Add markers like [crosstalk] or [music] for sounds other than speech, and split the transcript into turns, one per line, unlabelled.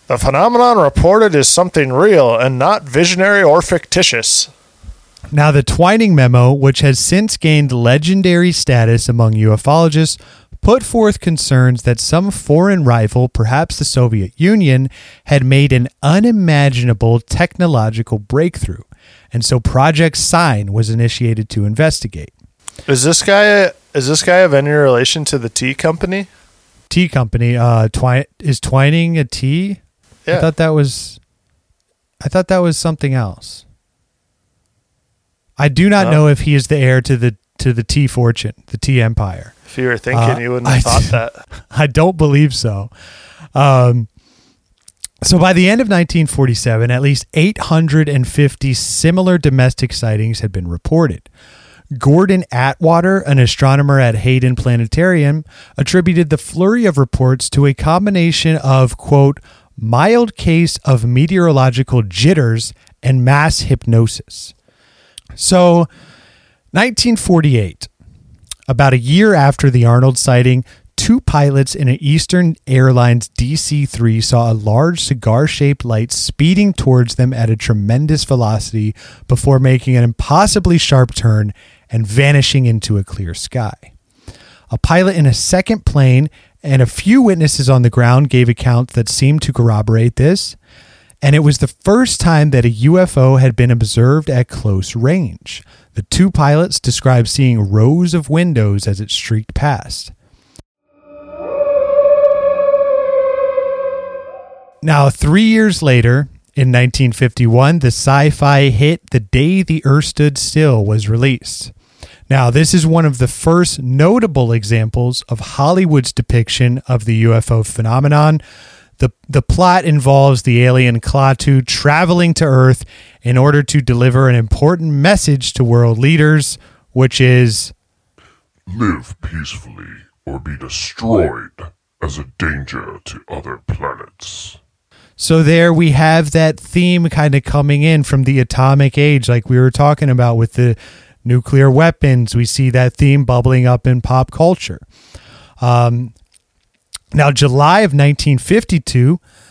The phenomenon reported is something real and not visionary or fictitious.
Now, the Twining memo, which has since gained legendary status among ufologists, put forth concerns that some foreign rival, perhaps the Soviet Union, had made an unimaginable technological breakthrough. And so Project Sign was initiated to investigate.
Is this guy is this guy of any relation to the tea company?
Tea company, uh, Twi- is Twining a tea? I thought that was, I thought that was something else. I do not
No.
know if he is the heir to the to the tea fortune, the tea empire.
If you were thinking,
Uh,
you wouldn't
I-
have thought that. [laughs]
I don't believe so. Um, so by the end of 1947, at least 850 similar domestic sightings had been reported. Gordon Atwater, an astronomer at Hayden Planetarium, attributed the flurry of reports to a combination of, quote, mild case of meteorological jitters and mass hypnosis. So, 1948, about a year after the Arnold sighting, two pilots in an Eastern Airlines DC 3 saw a large cigar shaped light speeding towards them at a tremendous velocity before making an impossibly sharp turn and vanishing into a clear sky. A pilot in a second plane and a few witnesses on the ground gave accounts that seemed to corroborate this. And it was the first time that a UFO had been observed at close range. The two pilots described seeing rows of windows as it streaked past. Now, three years later, in 1951, the sci fi hit The Day the Earth Stood Still was released. Now, this is one of the first notable examples of Hollywood's depiction of the UFO phenomenon. The, the plot involves the alien Klaatu traveling to Earth in order to deliver an important message to world leaders, which is
Live peacefully or be destroyed as a danger to other planets.
So there we have that theme kind of coming in from the atomic age, like we were talking about with the nuclear weapons. We see that theme bubbling up in pop culture. Um, now, July of 1952,